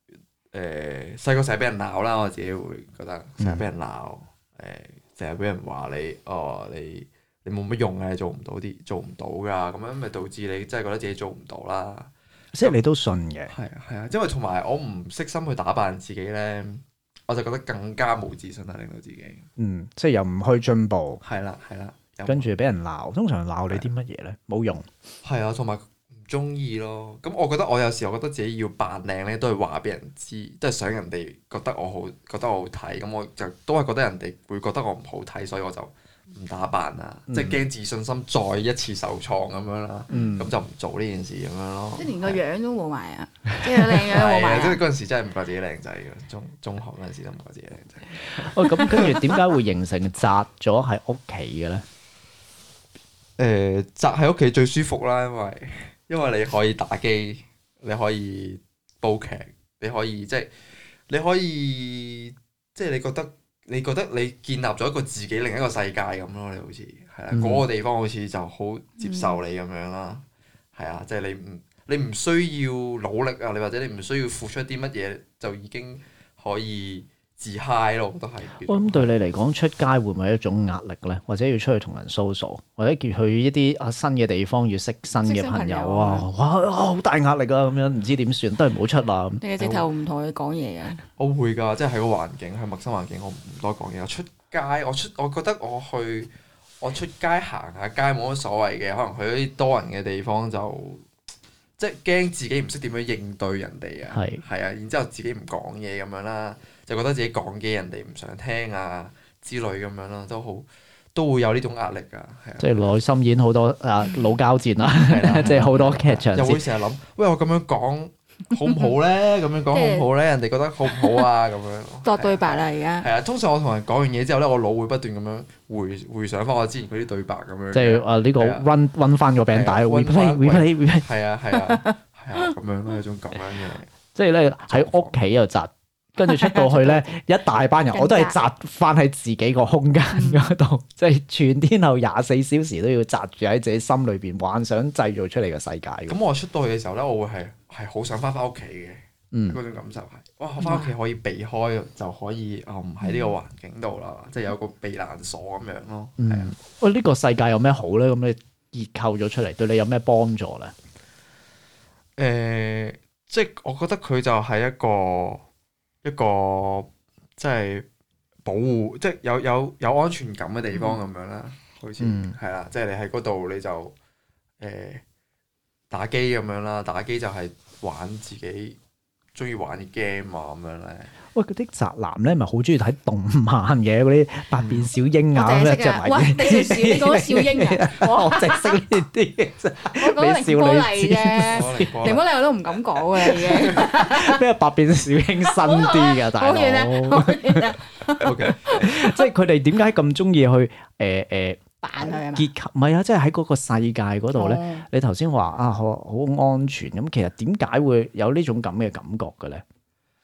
誒細個成日俾人鬧啦，我自己會覺得成日俾人鬧，誒成日俾人話你哦，你你冇乜用嘅，你做唔到啲做唔到㗎，咁樣咪導致你真係覺得自己做唔到啦。即係你都信嘅，係啊係啊，因為同埋我唔悉心去打扮自己咧，我就覺得更加冇自信啦，令到自己嗯，即係又唔去進步，係啦係啦，有跟住俾人鬧，通常鬧你啲乜嘢咧？冇用，係啊，同埋唔中意咯。咁我覺得我有時我覺得自己要扮靚咧，都係話俾人知，都係想人哋覺得我好，覺得我好睇。咁我就都係覺得人哋會覺得我唔好睇，所以我就唔打扮啦，即係驚自信心再一次受創咁樣啦。咁、嗯就唔做呢件事咁樣咯。即係連個樣都冇埋啊，即係靚樣都冇係埋啊，即係啊。嗰陣時真係唔覺得自己靚仔嘅，中中學嗰陣時都唔覺得自己靚仔。哦，咁跟住點解會形成宅咗喺屋企嘅咧？誒呃宅喺屋企最舒服啦，因為因為你可以打機，你可以煲劇，你可以即係你可以即係你覺得你覺得你建立咗一個自己另一個世界咁咯，你好似係啦，啊嗯嗰、個地方好似就好接受你咁樣啦，係啊、即係你唔你唔需要努力啊，你或者你唔需要付出啲乜嘢就已經可以自嗨咯，我覺得係叫做。我諗對你嚟講，出街會唔會係一種壓力咧？或者要出去同人 social，或者叫去一啲啊新嘅地方要識新嘅朋友啊識新？哇，啊好大壓力啊！咁樣唔知點算，都係唔好出啦。你係直頭唔同佢講嘢啊！我會㗎，即係喺個環境，喺陌生環境，我唔多講嘢。我出街，我出，我覺得我去，我出街行下街冇乜所謂嘅，可能去啲多人嘅地方就，即係驚自己唔識點樣應對人哋啊，係係啊，然之後自己唔講嘢咁樣啦，就覺得自己講嘅人哋唔想聽啊之類咁樣啦，都好都會有呢種壓力㗎，係啊。即係內心演好多 啊老交戰啦，啦即係好多劇場又會戰。成日諗，喂，我咁樣講好唔好咧？咁樣講好唔好咧？人哋覺得好唔好啊？咁 樣作對白啦，而家 係啊，通常我同人講完嘢之後咧，我腦會不斷咁樣回回想翻我之前嗰啲對白咁樣嘅。即係啊呢個係啊 run run 翻個餅係啊帶，run ，replay 返 replay replay，係啊係啊係啊咁樣咯，有種咁樣嘅。即係咧喺屋企又窒，跟住出到去 咧一大班人，我都係窒翻喺自己個空間嗰度，嗯 即係全天候廿四小時都要窒住喺自己心裏邊幻想製造出嚟嘅世界咁咁我出到去嘅時候咧，我會係係好想翻翻屋企嘅。嗯嗰種感受係，哇！我翻屋企可以避開，就可以啊唔喺呢個環境度啦，即係有個避難所咁樣咯。係啊嗯，喂，呢個世界有咩好咧？咁你結構咗出嚟，對你有咩幫助咧？誒、呃即係我覺得佢就係一個一個即係保護，即係有有有安全感嘅地方咁樣啦，好似嗯係啦，即係你喺嗰度你就誒、打機咁樣啦，打機就係玩自己中意玩嘅 game 啊咁樣咧，喂，嗰啲宅男咧，咪好中意睇動漫嘅嗰啲百變小櫻我啊，咁淨係樣識着啊！埋喂，你小小你講小英啊， 我淨識呢啲嘅啫，我講你凌少波麗女啫。我嚟幫你你唔好理我都唔敢講嘅，已經咩百變小櫻新啲 嘅大好遠啊，佬好。遠啊， ，OK，即係佢哋點解咁中意去誒誒扮佢啊嘛，哦結構？唔係啊，即係喺嗰個世界嗰度咧。咧，你頭先話啊，好好安全咁，其實點解會有呢種咁嘅感覺嘅咧？